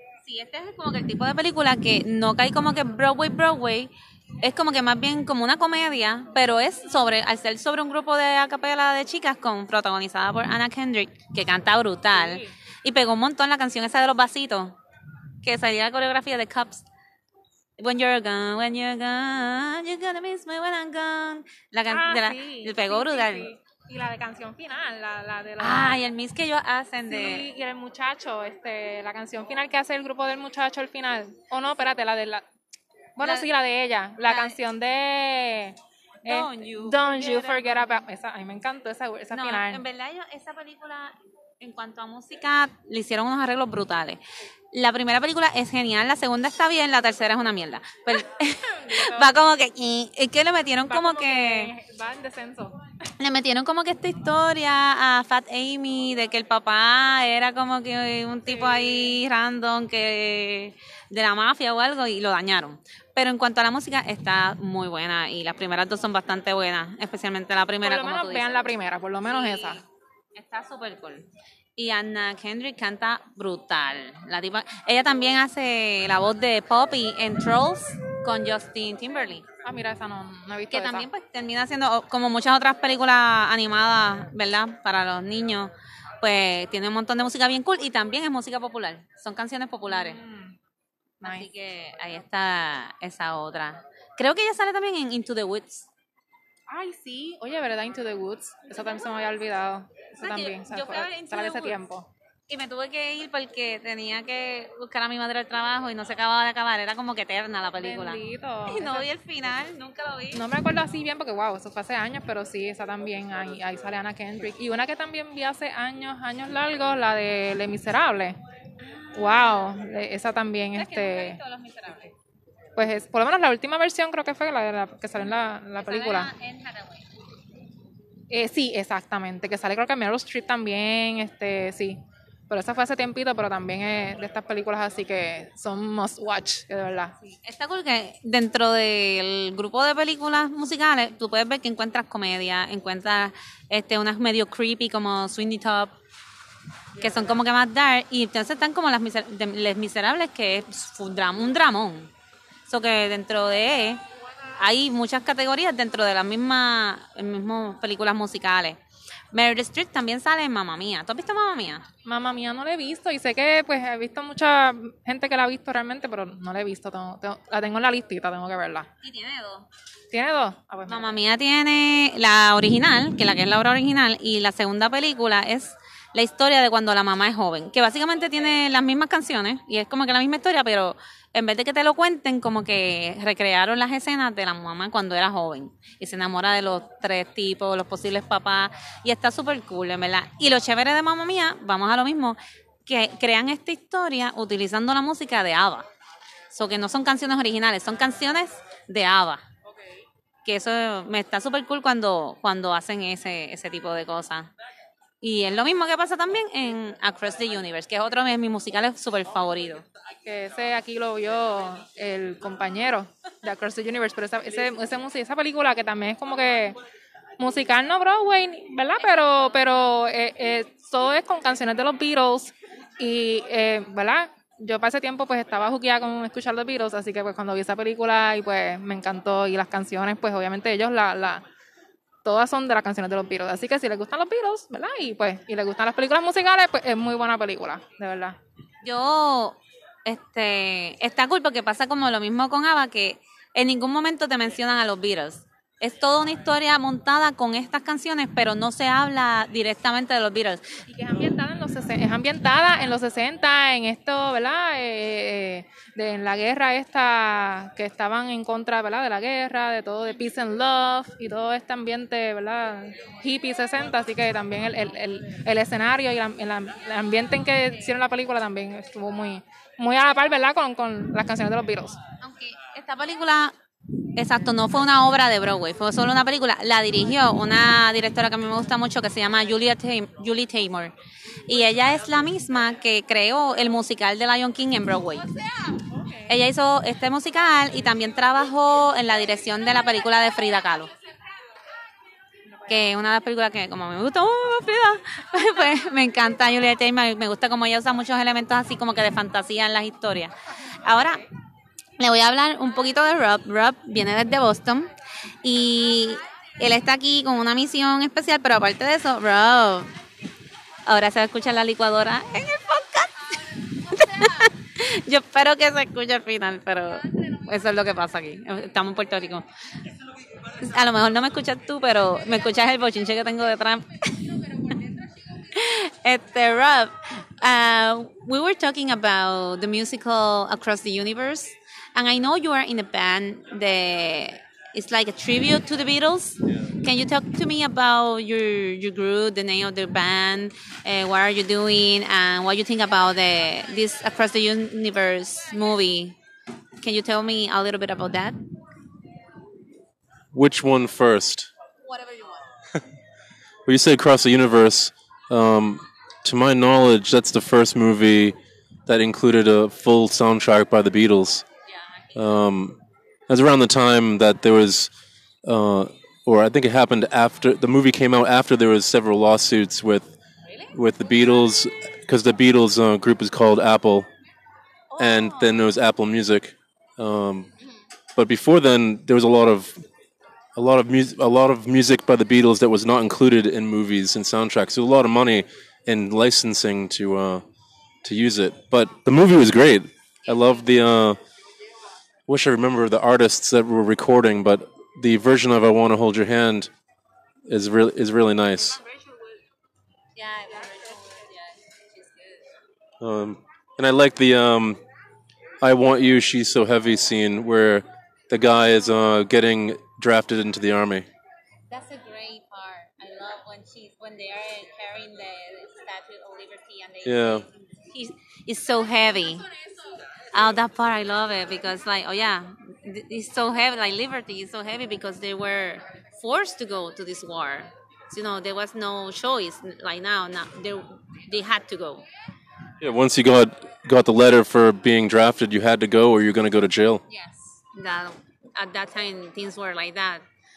Sí, este es como que el tipo de película que no cae como que Broadway, Broadway, es como que más bien como una comedia, pero es sobre, al ser sobre un grupo de acapella de chicas con protagonizada por Anna Kendrick, que canta brutal, y pegó un montón la canción esa de los vasitos, que salía la coreografía de Cups. When you're gone, when you're gone, you're gonna miss me when I'm gone. La Ah, de la- sí, le pegó sí, brutal. Y la de canción final, la, la de la... Ay, el miss que ellos hacen de... Sí, y el muchacho, este, la canción final que hace el grupo del muchacho al final. O no, espérate, la de la... Bueno, La- sí, la de ella. La, canción de... eh, Don't you Don't you forget forget about... Esa, a mí me encantó esa, esa No, final. en verdad yo, esa película, en cuanto a música, le hicieron unos arreglos brutales. La primera película es genial, la segunda está bien, la tercera es una mierda. Pero, va como que, y- es que le metieron como, que, Va en descenso. le metieron como que esta historia a Fat Amy de que el papá era como que un tipo ahí random que de la mafia o algo y lo dañaron. Pero en cuanto a la música está muy buena y las primeras dos son bastante buenas, especialmente la Por primera lo como menos tú vean la primera, por lo menos Sí, esa. Está súper cool. Y Anna Kendrick canta brutal. La tipa, ella también hace la voz de Poppy en Trolls con Justin Timberlake. Ah, mira, esa no, no he visto Que esa. también pues termina siendo, como muchas otras películas animadas, ¿verdad? Para los niños, pues tiene un montón de música bien cool y también es música popular. Son canciones populares. Mm, Así nice. que ahí está esa otra. Creo que ella sale también en Into the Woods. Ay, sí. Oye, ¿verdad? Into the Woods. Eso también se me había olvidado. Eso también. yo- o sea, yo fui a ver ese tiempo. Y me tuve que ir porque tenía que buscar a mi madre al trabajo y no se acababa de acabar. Era como que eterna la película. Bendito. Y no vi el final, nunca lo vi. No me acuerdo así bien porque, wow, eso fue hace años, pero sí, esa también, ahí, ahí sale Anna Kendrick. Y una que también vi hace años, años largos, la de Le Miserable. Wow, esa también, ¿Sabes que nunca he este, visto Los Miserables? pues es, por lo menos la última versión creo que fue la, de la que salió en la, la película. Hathaway. Eh, sí, exactamente, que sale creo que Meryl Streep también, este, sí. Pero esa fue hace tiempito, pero también es de estas películas así que son must watch, de verdad. Está cool que dentro del grupo de películas musicales tú puedes ver que encuentras comedia, encuentras este unas medio creepy como Sweeney Top, que son como que más dark, y entonces están como las miser- Les Miserables, que es un dramón. So que dentro de hay muchas categorías dentro de las mismas mismas películas musicales. Meryl Streep también sale en Mamma Mía. ¿Tú has visto Mamma Mía? Mamá mía, no la he visto y sé que pues he visto mucha gente que la ha visto realmente, pero no la he visto. tengo- tengo- la tengo en la listita, tengo que verla. Y tiene dos. ¿Tiene dos? Ah, pues. Mamma Mía tiene la original, que la que es la obra original, y la segunda película es la historia de cuando la mamá es joven, que básicamente tiene las mismas canciones y es como que la misma historia, pero en vez de que te lo cuenten, como que recrearon las escenas de la mamá cuando era joven y se enamora de los tres tipos, los posibles papás, y está súper cool, en verdad. Y lo chévere de Mamma Mía, vamos a lo mismo, que crean esta historia utilizando la música de ABBA. So que no son canciones originales, son canciones de ABBA que eso me está súper cool cuando, cuando hacen ese, ese tipo de cosas. Y es lo mismo que pasa también en Across the Universe, que es otro de mis musicales súper favoritos. Que ese aquí lo vio el compañero de Across the Universe, pero esa, ese, esa película que también es como que musical no Broadway, ¿verdad? Pero, pero eh, eh, todo es con canciones de los Beatles y, eh, ¿verdad? Yo para ese tiempo pues estaba juqueada con escuchar los Beatles, así que pues cuando vi esa película y pues me encantó y las canciones pues obviamente ellos la, la todas son de las canciones de los Beatles, así que si les gustan los Beatles, ¿verdad? Y pues y les gustan las películas musicales, pues es muy buena película, de verdad. Yo este está cool porque pasa como lo mismo con Ava que en ningún momento te mencionan a los Beatles es toda una historia montada con estas canciones, pero no se habla directamente de los Beatles. Y que es ambientada en es ambientada en los 60, en esto, ¿verdad? Eh, eh, de, en la guerra esta, que estaban en contra, ¿verdad? De la guerra, de todo, de peace and love, y todo este ambiente, ¿verdad? Hippie 60, así que también el, el, el, escenario y el, ambiente en que hicieron la película también estuvo muy, muy a la par, ¿verdad? Con, con las canciones de los Beatles. Aunque esta película Exacto, no fue una obra de Broadway, fue solo una película. La dirigió una directora que a mí me gusta mucho que se llama Julia Julie Taymor. Y ella es la misma que creó el musical de Lion King en Broadway. Ella hizo este musical y también trabajó en la dirección de la película de Frida Kahlo. Que es una de las películas que como me gusta, uh, Frida, pues me encanta Julia Taymor, me gusta como ella usa muchos elementos así como que de fantasía en las historias. Ahora, le voy a hablar un poquito de Rob. Rob viene desde Boston y él está aquí con una misión especial, pero aparte de eso, Rob, ahora se va a escuchar la licuadora en el podcast. Yo espero que se escuche al final, pero eso es lo que pasa aquí. Estamos en Puerto Rico. A lo mejor no me escuchas tú, pero me escuchas el bochinche que tengo detrás. este, Rob, uh, we were talking about the musical Across the Universe. And I know you are in a band that it's like a tribute to the Beatles. Can you talk to me about your your group, the name of the band, uh, what are you doing, and what you think about the this Across the Universe movie? Can you tell me a little bit about that? Which one first? Whatever you want. well, you say Across the Universe. Um, to my knowledge, that's the first movie that included a full soundtrack by the Beatles. Um, it was around the time that there was, uh, or I think it happened after the movie came out. After there was several lawsuits with with the Beatles because the Beatles uh, group is called Apple, and then there was Apple Music. Um, but before then, there was a lot of a lot of music, a lot of music by the Beatles that was not included in movies and soundtracks. So a lot of money in licensing to uh, to use it. But the movie was great. I loved the uh, wish I remember the artists that were recording, but the version of "I Want to Hold Your Hand" is really is really nice. Yeah, Um, and I like the um, "I Want You, She's So Heavy" scene where the guy is uh, getting drafted into the army. That's a great part. I love when she's when they are carrying the, the Statue of Liberty and they yeah. he's, he's so heavy. Oh, that part I love it because like oh yeah, it's so heavy. Like liberty is so heavy because they were forced to go to this war. So, you know, there was no choice. Like now, now they they had to go. Yeah, once you got got the letter for being drafted, you had to go, or you're going to go to jail. Yes, that at that time things were like that.